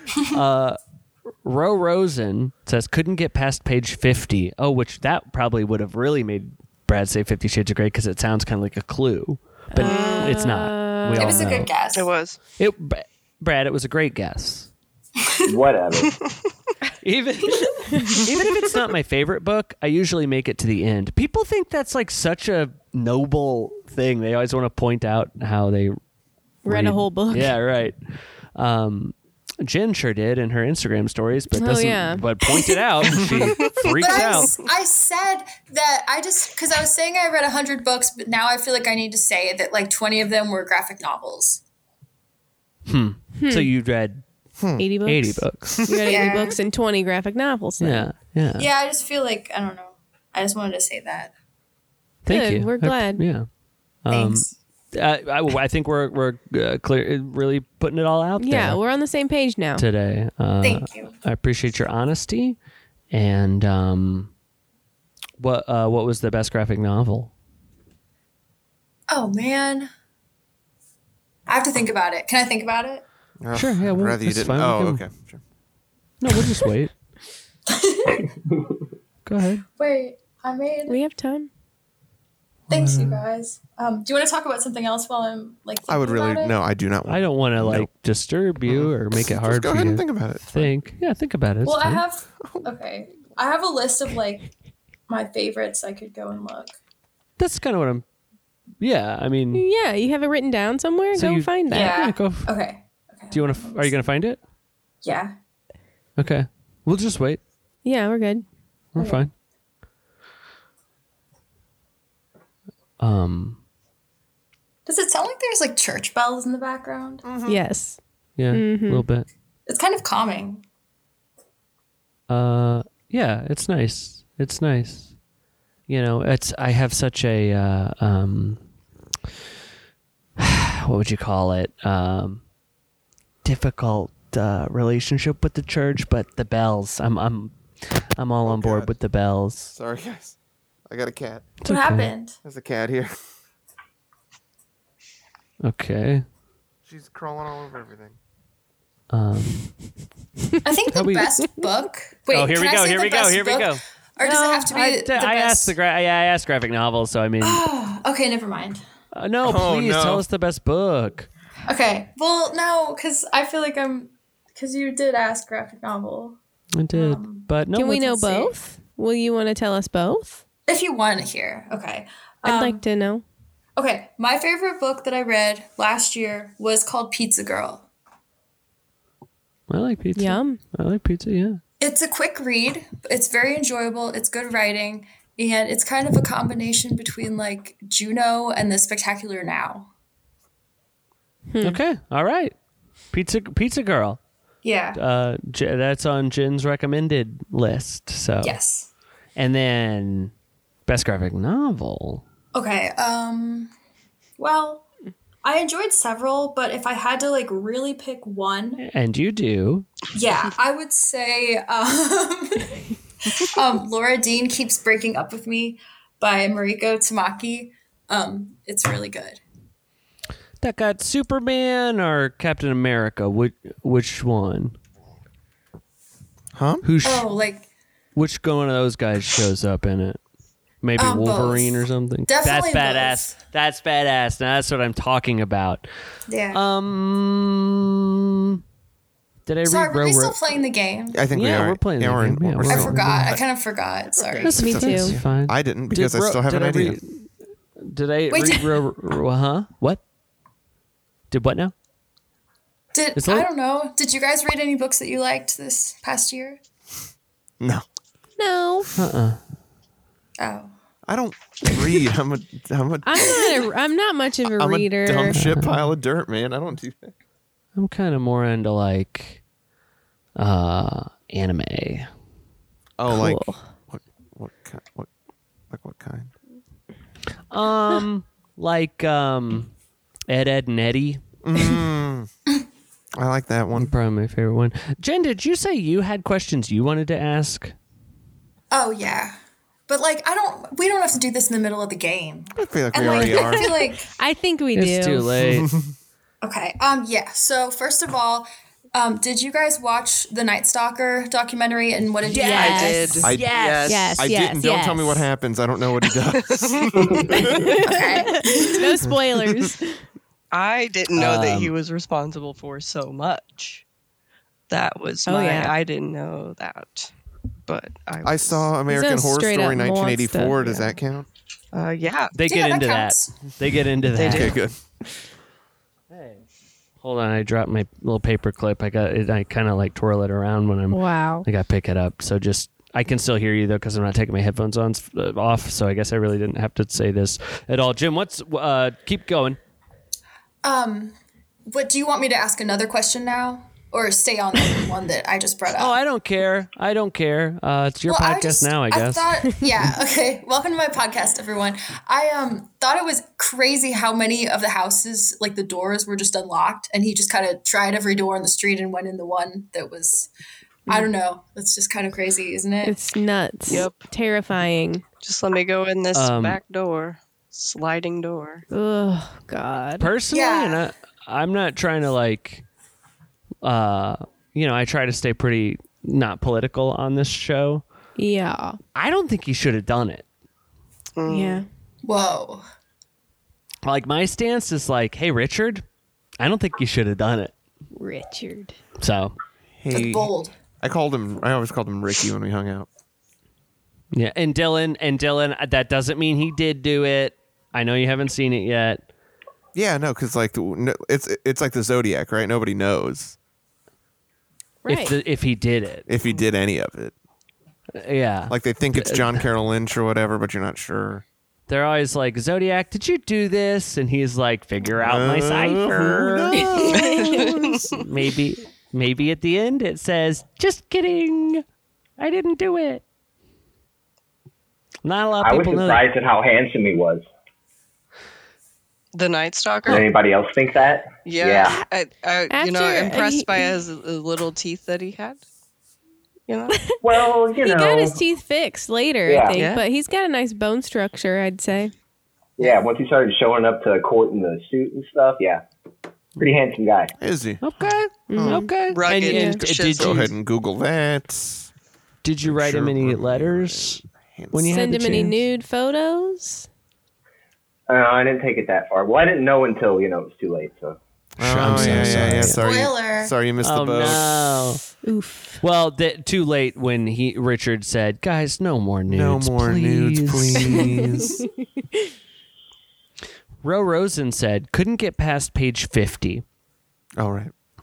Ro Rosen says couldn't get past page 50. Oh, which that probably would have really made Brad say 50 Shades of Grey because it sounds kind of like a clue, but it's Uh, not. We it all was a know. good guess. It was. It, Br- Brad, it was a great guess. Whatever. even even if it's not my favorite book, I usually make it to the end. People think that's like such a noble thing. They always want to point out how they Read a whole book. Yeah, right. Um, Jen sure did in her Instagram stories, but Oh, doesn't yeah. but pointed out she freaks But I, out. s- I said that I just because I was saying I read hundred books, but now I feel like I need to say that like twenty of them were graphic novels. So you read 80 books. eighty books. You got 80 Yeah. books and 20 graphic novels. then. yeah, yeah. Yeah, I just feel like I don't know. I just wanted to say that. Thank Good, you. we're I- glad. yeah. Um, Thanks. Uh, I, I think we're we're uh, clear, really putting it all out Yeah, there we're on the same page now. today. Uh, Thank you. I appreciate your honesty. And um, what uh, what was the best graphic novel? Oh man, I have to think about it. Can I think about it? Ugh, Sure, yeah, I'd well, rather you Oh, that's didn't. fine, we Oh, can- okay. Sure. No, we'll just wait. Go ahead. Wait, I made. We have time. Thanks, you guys. Um, do you want to talk about something else while I'm like? I would thinking really about it? no. I do not. Want I don't want to like disturb you or make it Just hard go for ahead you. and think about it. Think. Yeah, think about it. It's Well, I fine. have. Okay, I have a list of like my favorites. I could go and look. That's kind of what I'm. Yeah, I mean. Yeah, you have it written down somewhere. Hmm. So Go you- find that. Yeah. yeah, go. f- Okay. Okay. Do you want to? Are you gonna find it? Yeah. Okay, we'll just wait. Yeah, we're good. We're fine. Um. Does it sound like there's like church bells in the background? Yes. Yeah, a little bit. It's kind of calming. Uh, yeah, it's nice. It's nice. You know, it's I have such a uh, um, what would you call it? Um, difficult uh, relationship with the church, but the bells. I'm I'm I'm all on board God. with the bells. Sorry, guys. I got a cat. what okay. happened? There's a cat here. Okay. She's crawling all over everything. Um, I think the Probably- best book. Wait, oh, here can we I go. say Here the we go. best Here we book? go. Or does it have to be I, the I best? asked the gra- yeah, I asked graphic novels, so I mean, Oh, okay, never mind. uh, no, Oh, please no. tell us the best book. Okay. Well, no, because I feel like I'm. Because you did ask graphic novel. I did, Um, but no. Can we let's- know let's see. both? Will you want to tell us both? If you want to hear. Okay. I'd Um, like to know. Okay. My favorite book that I read last year was called Pizza Girl. I like pizza. Yum. I like pizza. Yeah. It's a quick read. It's very enjoyable. It's good writing. And it's kind of a combination between like Juno and the Spectacular Now. Hmm. Okay. All right. Pizza Pizza Girl. Yeah. Uh, J- that's on Jin's recommended list. So Yes. and then best graphic novel. Okay. Um. Well, I enjoyed several, but if I had to like really pick one, And you do. Yeah, I would say um, um, Laura Dean keeps breaking up with me by Mariko Tamaki. Um, it's really good. That got Superman or Captain America. Which which one? Huh? Who's Oh, like which one of those guys shows up in it? Maybe Um, both. Wolverine or something. Definitely that's badass. That's badass. Now that's what I'm talking about. yeah. Um, did Uh, I Sorry, read were we Row still Row- playing the game? I think we Yeah, are. we're playing Yeah, the we're in- game. Yeah, we're we're I still- forgot. I kind of forgot. Sorry. That's Me it's- it's too. Fine. I didn't because Did I Ro- still haven't did idea. read- did I Wait, read? did- Ro- Ro- huh? What? Did what now? Did It's I like- don't know. Did you guys read any books that you liked this past year? No, No, Oh. I don't read. I'm a I'm a I'm not. A, I'm not much of a am reader. a dumb shit pile of dirt, man. I don't do that. I'm kind of more into like uh anime. Oh, like Cool. what? What kind? What? Like what kind? Um, like um, Ed, Ed, and Eddie. I like that one. Probably my favorite one. Jen, did you say you had questions you wanted to ask? Oh yeah. But like I don't we don't have to do this in the middle of the game. I feel like we And like already are. I feel like I think we It's too do. late. Okay. Um. Yeah. So first of all, um, did you guys watch the Night Stalker documentary? And what did you Yes. guys- I did. I- yes. Yes. I didn't. Don't tell me what yes. happens. I don't know what he does. No spoilers. I didn't know that Um, he was responsible for so much. That was Oh, my. yeah. I didn't know that, but I. I was- saw American a Horror straight Story up 1984. monster, Does that count? Uh, yeah. They Yeah, get that into that. counts. They get into that. Okay, good. Hold on, I dropped my little paper clip. I got it. I kind of like twirl it around when I'm wow. I got to pick it up. So just I can still hear you though because I'm not taking my headphones on uh, off. So I guess I really didn't have to say this at all. Jim, what's uh, keep going? But Um, do you want me to ask another question now, or stay on the one that I just brought up? Oh, I don't care. I don't care. Uh, it's your Well, podcast just- now, I guess. thought, yeah. Okay. Welcome to my podcast, everyone. I um thought it was crazy how many of the houses, like the doors, were just unlocked, and he just kind of tried every door in the street and went in the one that was. I don't know. That's just kind of crazy, isn't it? It's nuts. Yep. Terrifying. Just let me go in this Um, back door, sliding door. Oh God. Personally, Yeah. and I, I'm not trying to like, uh, you know, I try to stay pretty not political on this show. Yeah. I don't think he should have done it. Mm. Yeah. Whoa. Like my stance is like, hey Richard, I don't think you should have done it. Richard. So Hey, That's bold. I called him. I always called him Ricky when we hung out. yeah, and Dylan and Dylan, that doesn't mean he did do it. I know you haven't seen it yet. Yeah, no, because like the, no, it's it's like the zodiac, right? Nobody knows Right. If the, if he did it, if he did any of it. yeah. Like they think it's John Carroll Lynch or whatever, but you're not sure. They're always like, Zodiac, did you do this? And he's like, figure out my Uh, cipher. who knows? maybe, maybe at the end it says, just kidding, I didn't do it. Not a lot of I was people know. That. surprised at how handsome he was. The Night Stalker. Did anybody else think that? Yeah, Yeah. I, I, you know, After impressed he- by his little teeth that he had. You know, Well, you he know, got his teeth fixed later, I Yeah. think, Yeah. but he's got a nice bone structure, I'd say. yeah. Once he started showing up to court in the suit and stuff, yeah, pretty handsome guy. Is he? Okay, Mm-hmm. Hmm. Oh. okay. Rugged And, and Yeah. did, Go you, ahead and Google that. did you write him any letters? When you had Send the him any chance? nude photos. Uh, I didn't take it that far. Well, I didn't know until you know it was too late. So Oh, yeah, yeah, yeah. Sorry, Spoiler. sorry, you missed Oh the boat. no! Oof. Well, th- too late when he Richard said, "Guys, no more No nudes, more nudes, please. Roe Rosen said, couldn't get past page 50. All right.